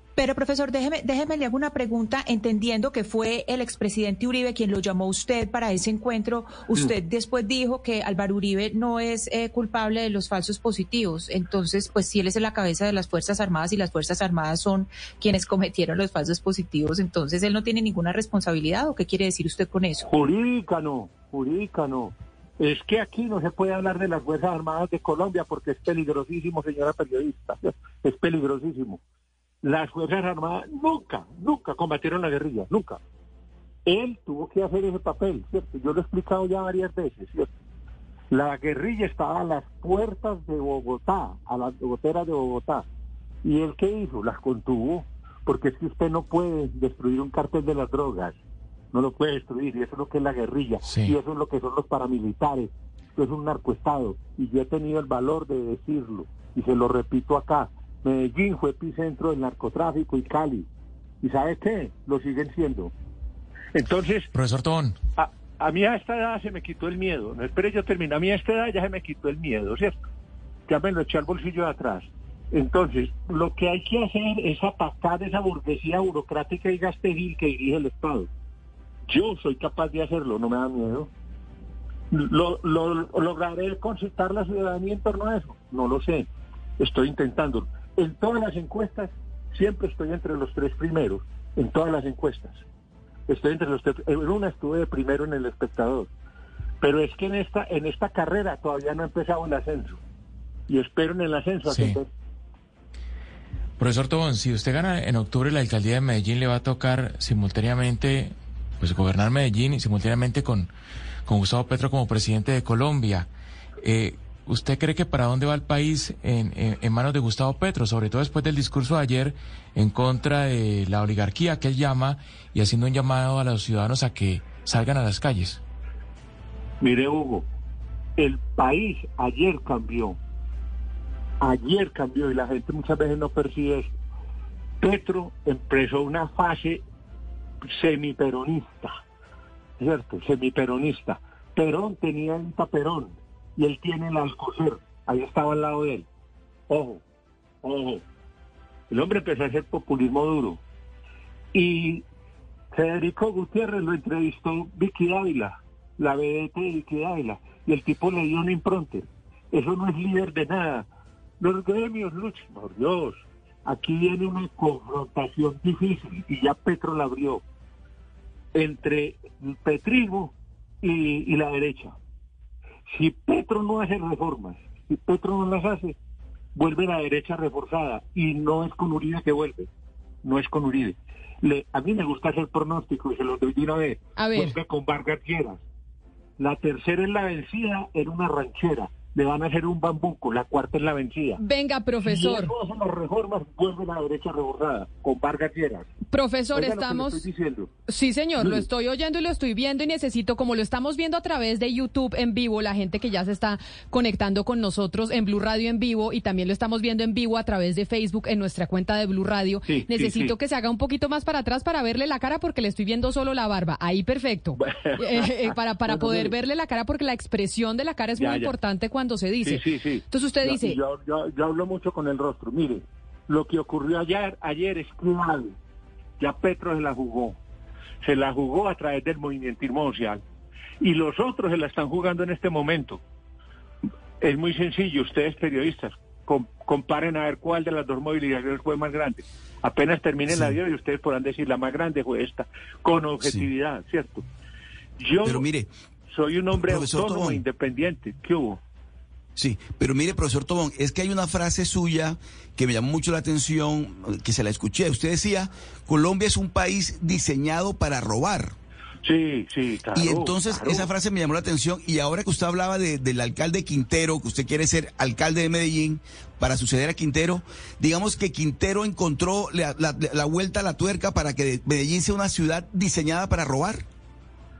Pero, profesor, déjeme, déjeme le hago una pregunta, entendiendo que fue el expresidente Uribe quien lo llamó usted para ese encuentro. Usted mm. después dijo que Álvaro Uribe no es eh, culpable de los falsos positivos. Entonces, pues si él es la cabeza de las Fuerzas Armadas y las Fuerzas Armadas son quienes cometieron los falsos positivos, entonces él no tiene ninguna responsabilidad. ¿O qué quiere decir usted con eso? Jurídica no, jurídica no. Es que aquí no se puede hablar de las Fuerzas Armadas de Colombia porque es peligrosísimo, señora periodista. Es peligrosísimo. Las Fuerzas Armadas nunca, nunca combatieron la guerrilla, nunca. Él tuvo que hacer ese papel, ¿cierto? Yo lo he explicado ya varias veces, ¿cierto? La guerrilla estaba a las puertas de Bogotá, a las goteras de Bogotá. ¿Y él qué hizo? Las contuvo, porque es que usted no puede destruir un cartel de las drogas, no lo puede destruir, y eso es lo que es la guerrilla, y eso es lo que son los paramilitares, eso es un narcoestado, y yo he tenido el valor de decirlo, y se lo repito acá, Medellín fue epicentro del narcotráfico y Cali. ¿Y sabe qué? Lo siguen siendo. Entonces... Profesor Tón. A, mí a esta edad se me quitó el miedo. No espere yo termino. A mí a esta edad ya se me quitó el miedo, ¿cierto? Ya me lo eché al bolsillo de atrás. Entonces, lo que hay que hacer es atacar esa burguesía burocrática y gastegil que dirige el Estado. Yo soy capaz de hacerlo, no me da miedo. Lo, ¿Lograré consultar la ciudadanía en torno a eso? No lo sé. Estoy intentando en todas las encuestas siempre estoy entre los tres primeros, en todas las encuestas. Estoy entre los tres, en una estuve primero en el espectador. Pero es que en esta, en esta carrera todavía no ha empezado el ascenso. Y espero en el ascenso. Sí. Profesor Tobón, si usted gana en octubre la alcaldía de Medellín, le va a tocar simultáneamente pues gobernar Medellín y simultáneamente con, con Gustavo Petro como presidente de Colombia. Eh, ¿Usted cree que para dónde va el país en, manos de Gustavo Petro, sobre todo después del discurso de ayer en contra de la oligarquía que él llama y haciendo un llamado a los ciudadanos a que salgan a las calles? Mire, Hugo, el país ayer cambió. Ayer cambió y la gente muchas veces no percibe eso. Petro empezó una fase semiperonista, ¿cierto? Semiperonista. Perón tenía un taperón y él tiene el Alcocer, ahí estaba al lado de él. Ojo, ojo. El hombre empezó a hacer populismo duro. Y Federico Gutiérrez lo entrevistó Vicky Dávila, la BDT de Vicky Dávila, y el tipo le dio un impronte. Eso no es líder de nada. Los gremios luchan, por Dios. Aquí viene una confrontación difícil, y ya Petro la abrió, entre el y la derecha. Si Petro no hace reformas, si Petro no las hace, vuelve la derecha reforzada y no es con Uribe que vuelve, no es con Uribe. Le, a mí me gusta hacer pronóstico y se lo doy de una vez. Vuelve con Vargas Lleras. La tercera es la vencida en una ranchera le van a hacer un bambuco, la cuarta es la vencida. Venga, profesor. Si no las reformas, vuelve la derecha rebordada, con Vargas Lleras. Profesor, estamos... Sí, señor, lo estoy oyendo y lo estoy viendo y necesito, como lo estamos viendo a través de YouTube en vivo, la gente que ya se está conectando con nosotros en Blue Radio en vivo y también lo estamos viendo en vivo a través de Facebook en nuestra cuenta de Blue Radio. necesito que se haga un poquito más para atrás para verle la cara porque le estoy viendo solo la barba. Ahí perfecto. Eh, eh, para para poder verle la cara porque la expresión de la cara es muy importante cuando se dice. Sí, sí, Entonces usted dice... Yo, hablo mucho con el rostro. Mire, lo que ocurrió ayer, ayer es clave. Ya Petro se la jugó. se la jugó a través del movimiento social y los otros se la están jugando en este momento. Es muy sencillo, ustedes periodistas, comparen a ver cuál de las dos movilizaciones fue más grande. Apenas termine la vida y ustedes podrán decir la más grande fue esta, con objetividad, ¿cierto? Yo Pero mire, soy un hombre autónomo, e independiente. ¿Qué hubo? Sí, pero mire, profesor Tobón, es que hay una frase suya que me llamó mucho la atención, que se la escuché. Usted decía, Colombia es un país diseñado para robar. Sí, sí, claro. Y entonces esa frase me llamó la atención y ahora que usted hablaba del alcalde Quintero, que usted quiere ser alcalde de Medellín para suceder a Quintero, digamos que Quintero encontró la, la vuelta a la tuerca para que Medellín sea una ciudad diseñada para robar.